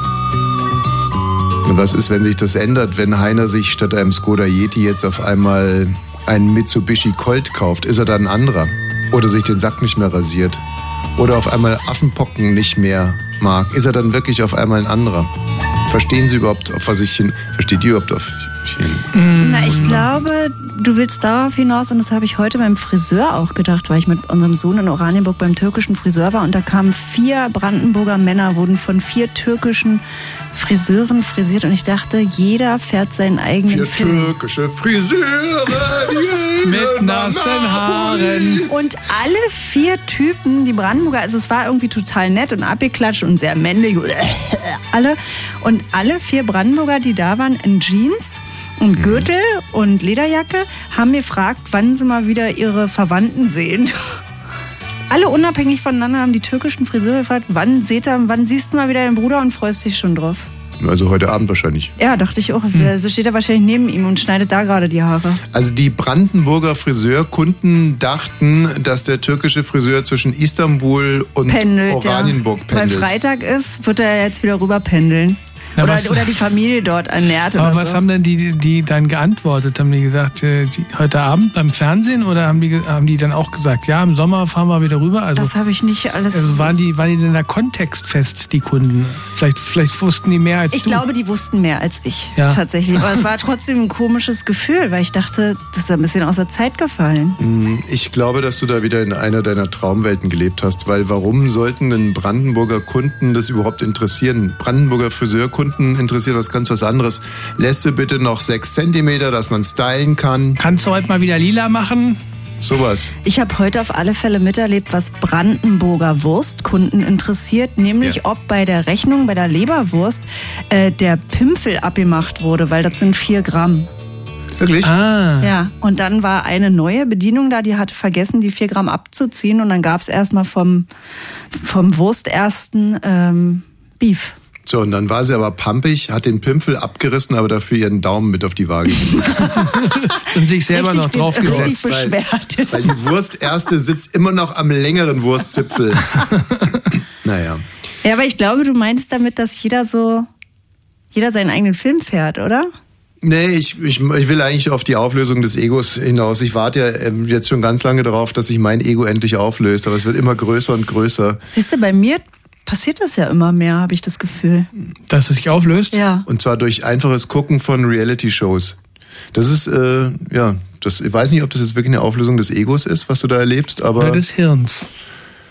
Und was ist, wenn sich das ändert, wenn Heiner sich statt einem Skoda Yeti jetzt auf einmal einen Mitsubishi Colt kauft? Ist er dann ein anderer? Oder sich den Sack nicht mehr rasiert? Oder auf einmal Affenpocken nicht mehr mag? Ist er dann wirklich auf einmal ein anderer? Verstehen Sie überhaupt, auf was ich hin... Versteht ihr überhaupt, auf was ich hin... Na, ich glaube, du willst darauf hinaus, und das habe ich heute beim Friseur auch gedacht, weil ich mit unserem Sohn in Oranienburg beim türkischen Friseur war und da kamen vier Brandenburger Männer, wurden von vier türkischen Friseuren frisiert und ich dachte, jeder fährt seinen eigenen Vier Film. türkische Friseure, die Mit nassen Haaren. Und alle vier Typen, die Brandenburger, also es war irgendwie total nett und abgeklatscht und sehr männlich. und alle. Und alle vier Brandenburger, die da waren, in Jeans Mhm. und Gürtel und Lederjacke, haben gefragt, wann sie mal wieder ihre Verwandten sehen. Alle unabhängig voneinander haben die türkischen Friseure gefragt, wann, seht ihr, wann siehst du mal wieder deinen Bruder und freust dich schon drauf. Also heute Abend wahrscheinlich. Ja, dachte ich Hm. auch. So steht er wahrscheinlich neben ihm und schneidet da gerade die Haare. Also die Brandenburger Friseurkunden dachten, dass der türkische Friseur zwischen Istanbul und Pendelt, ja. Oranienburg pendelt. Weil Freitag ist, wird er jetzt wieder rüber pendeln. Na, oder, was- oder die Familie dort ernährt. Aber oder was so. haben denn die, die- die dann geantwortet? Haben die gesagt, äh, die, heute Abend beim Fernsehen oder haben die, ge- haben die dann auch gesagt, ja, im Sommer fahren wir wieder rüber? Also, das habe ich nicht alles. also waren, die, waren die denn da kontextfest, die Kunden? Vielleicht, vielleicht wussten die mehr als ich du. glaube, die wussten mehr als ich Ja. tatsächlich. Aber es war trotzdem ein komisches Gefühl, weil ich dachte, das ist ein bisschen aus der Zeit gefallen. Mhm. Hm, Ich glaube, dass du da wieder in einer deiner Traumwelten gelebt hast, weil warum sollten denn Brandenburger Kunden das überhaupt interessieren? Brandenburger Friseurkunden interessieren was ganz was anderes. Lässe bitte noch sechs Zentimeter, dass man stylen kann. Kannst du heute mal wieder lila machen? Sowas. Ich habe heute auf alle Fälle miterlebt, was Brandenburger Wurstkunden interessiert, nämlich Ja. ob bei der Rechnung, bei der Leberwurst, äh, der Pimpfel abgemacht wurde, weil das sind vier Gramm. Wirklich? Ah. Ja, und dann war eine neue Bedienung da, die hatte vergessen, die vier Gramm abzuziehen und dann gab's erstmal vom, vom Wurstersten ähm, Beef. So, und dann war sie aber pampig, hat den Pimpel abgerissen, aber dafür ihren Daumen mit auf die Waage gelegt. Und sich selber Richtig noch den- draufgesetzt. Richtig weil- beschwert. Weil die Wursterste sitzt immer noch am längeren Wurstzipfel. naja. Ja, aber ich glaube, du meinst damit, dass jeder so, jeder seinen eigenen Film fährt, oder? Nee, ich, ich, ich will eigentlich auf die Auflösung des Egos hinaus. Ich warte ja ähm, jetzt schon ganz lange darauf, dass sich mein Ego endlich auflöst, aber es wird immer größer und größer. Siehst du, bei mir passiert das ja immer mehr, habe ich das Gefühl. Dass es sich auflöst? Ja. Und zwar durch einfaches Gucken von Reality-Shows. Das ist, äh, ja, das, ich weiß nicht, ob das jetzt wirklich eine Auflösung des Egos ist, was du da erlebst, aber. Oder des Hirns?